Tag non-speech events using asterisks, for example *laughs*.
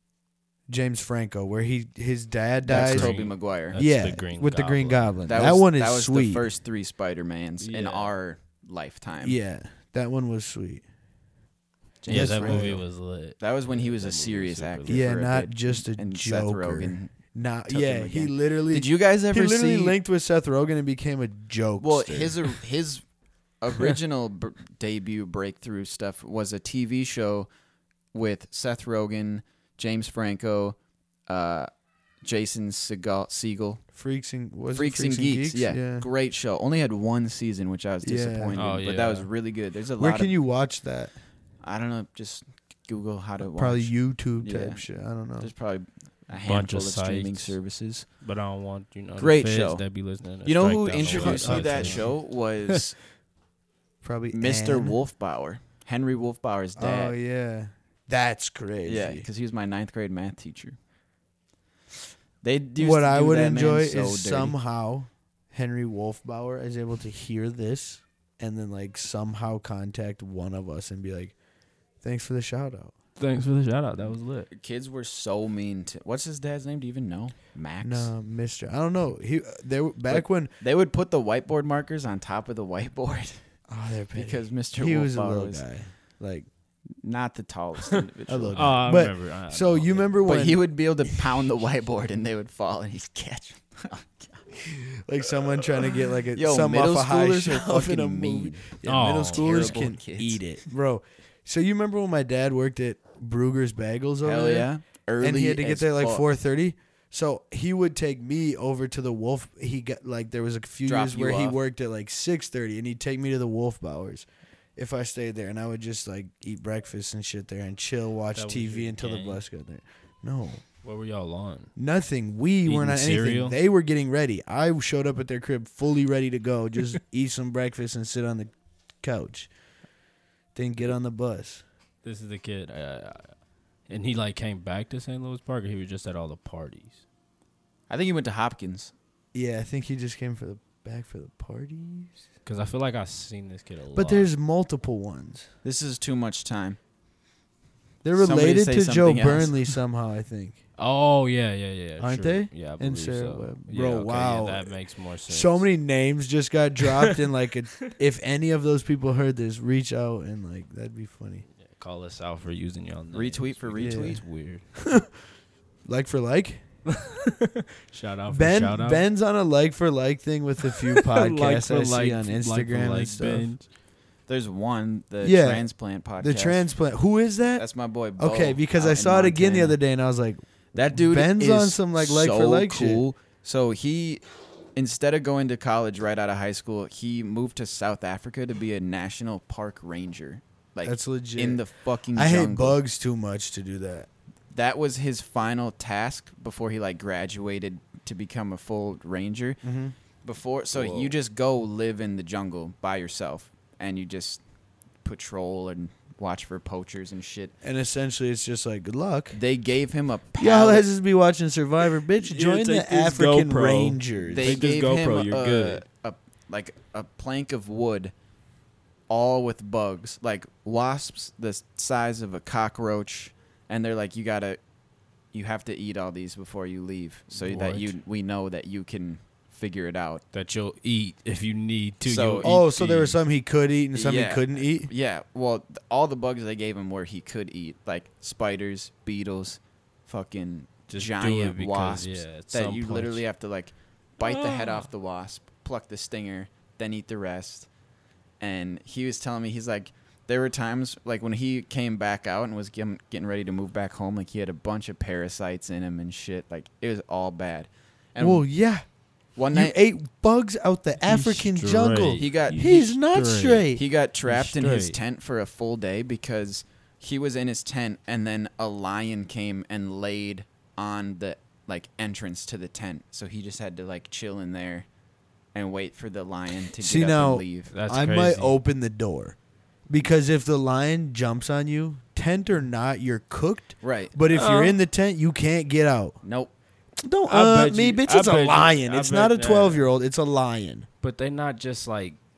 James Franco, where he his dad that's dies? Green- Tobey Maguire. That's yeah, the Green with the Green Goblin. That, was, one is that was sweet. the first three Spider-Mans in Yeah. our lifetime. Yeah, that one was sweet. Yeah, James that Franco. movie was lit. That was when he was That a movie was serious super actor. lit. Yeah, for a not bit. just a and joker. Seth Rogen. Not took yeah, him he again. literally Did you guys he ever literally see? linked with Seth Rogen and became a joke. well, his *laughs* or- his original br- debut breakthrough stuff was a TV show with Seth Rogen, James Franco, uh, Jason Segal, Siegel, freaks and was it Freaks, and Geeks. Yeah. great show. Only had one season, which I was Yeah. disappointed. Oh, in, But that was yeah. really good. There's a Where lot. can of, you watch that? I don't know. Just Google how to watch. Probably YouTube type Yeah. shit. I don't know. There's probably a handful of, of streaming sites. services. But I don't want you know. Great the feds show. That be listening. to You know strike who down the introduced me website to that to show *laughs* *laughs* was Probably Mr. Anne. Wolfbauer, Henry Wolfbauer's dad. Oh yeah, that's crazy. Yeah, because he was my ninth grade math teacher. They do what I would that man enjoy so is dirty. somehow Henry Wolfbauer is able to hear this and then like somehow contact one of us and be like, "Thanks for the shout out." Thanks for the shout out. That was lit. kids were so mean to. What's his dad's name? Do you even know? Max. No, Mister. I don't know. He they were back when They would put the whiteboard markers on top of the whiteboard *laughs* oh they're petty. because Mr. he Wolfbauer was, was a little guy. Like not the *laughs* tallest individual. Uh, little Oh, I But- remember. I- I so, know. you remember But when he would be able to pound the whiteboard and they would fall and he'd catch. 'em. like someone trying to get like a Yo, some off middle a high schoolers are *laughs* shelf in a fucking movie. mean. Yeah, Aw. middle schoolers Terrible can kids. eat it, bro. So you remember when my dad worked at Brugger's Bagels over Hell there? yeah! Early and he had to get as there like fuck. four thirty. So he would take me over to the Wolf. He got like there was a few Drop years you where he off. worked at like six thirty, and he'd take me to the Wolf Bowers if I stayed there, and I would just like eat breakfast and shit there and chill, watch That was TV your until the gang. bus got there. No, What were y'all on? nothing. We were Eating not cereal? anything. They were getting ready. I showed up at their crib fully ready to go, *laughs* just eat some breakfast and sit on the couch. Then get on the bus. This is the kid. Uh, and he like came back to St. Louis Park, or he was just at all the parties. I think he went to Hopkins. Yeah, I think he just came for the back for the parties. Because I feel like I've seen this kid a lot. But there's multiple ones. This is too much time. They're Somebody related say to Joe something else. Burnley somehow, I think. Oh yeah, yeah, yeah. Aren't true. they? Yeah, I And believe Sarah so. Webb. Yeah, Bro, okay, wow. Yeah, that makes more sense. So many names just got dropped, and like, a, if any of those people heard this, reach out and like, that'd be funny. Yeah, call us out for using y'all. Names. Retweet for Because retweet? It's weird. Like for like, Shout out for Ben. shout out. Ben's on a like for like thing with a few podcasts I see on Instagram and stuff. There's one the Yeah. transplant podcast. The transplant. Who is that? That's my boy. Bo okay, because out I in saw it again the Montana. other day, and I was like, That dude Ben's is on some, like, like for so like shit. cool. So he instead of going to college right out of high school, he moved to South Africa to be a national park ranger. Like "That's legit." in the fucking I hate jungle. bugs too much to do that. That was his final task before he like graduated to become a full ranger. Mm-hmm. Before so Whoa. you just go live in the jungle by yourself and you just patrol and watch for poachers and shit. And essentially, it's just like, good luck. They gave him a Y'all pallet. let's just be watching Survivor, bitch. Yeah, Join take the this African GoPro. Rangers. they Take this gave GoPro, him you're a, good. a like a plank of wood, all with bugs, like wasps the s- size of a cockroach, and they're like, you gotta you have to eat all these before you leave so that What? you we know that you can figure it out. that you'll eat if you need to. So- you'll Oh, eat so there the- was some he could eat and some Yeah. he couldn't eat. Yeah, well, th- all the bugs they gave him where he could eat, like spiders, beetles, fucking Just do giant it because, wasps yeah, at that some you point- literally have to like bite the head Ah. off the wasp, pluck the stinger, then eat the rest. And he was telling me he's like there were times like when he came back out and was getting getting ready to move back home, like he had a bunch of parasites in him and shit. Like it was all bad. And well, yeah, one you night ate bugs out the African straight. jungle. he got You He's not straight. He got trapped in his straight. tent for a full day because he was in his tent and then a lion came and laid on the like entrance to the tent. So he just had to like chill in there and wait for the lion to See, get up now- and leave. That's I crazy. might open the door because if the lion jumps on you, tent or not, you're cooked. Right. But if you're Uh. in the tent, you can't get out. Nope. Don't I uh, bet me, you- bitch. I It's a bet you- lion. I It's not a bet that- twelve year old. It's a lion. but they're not just like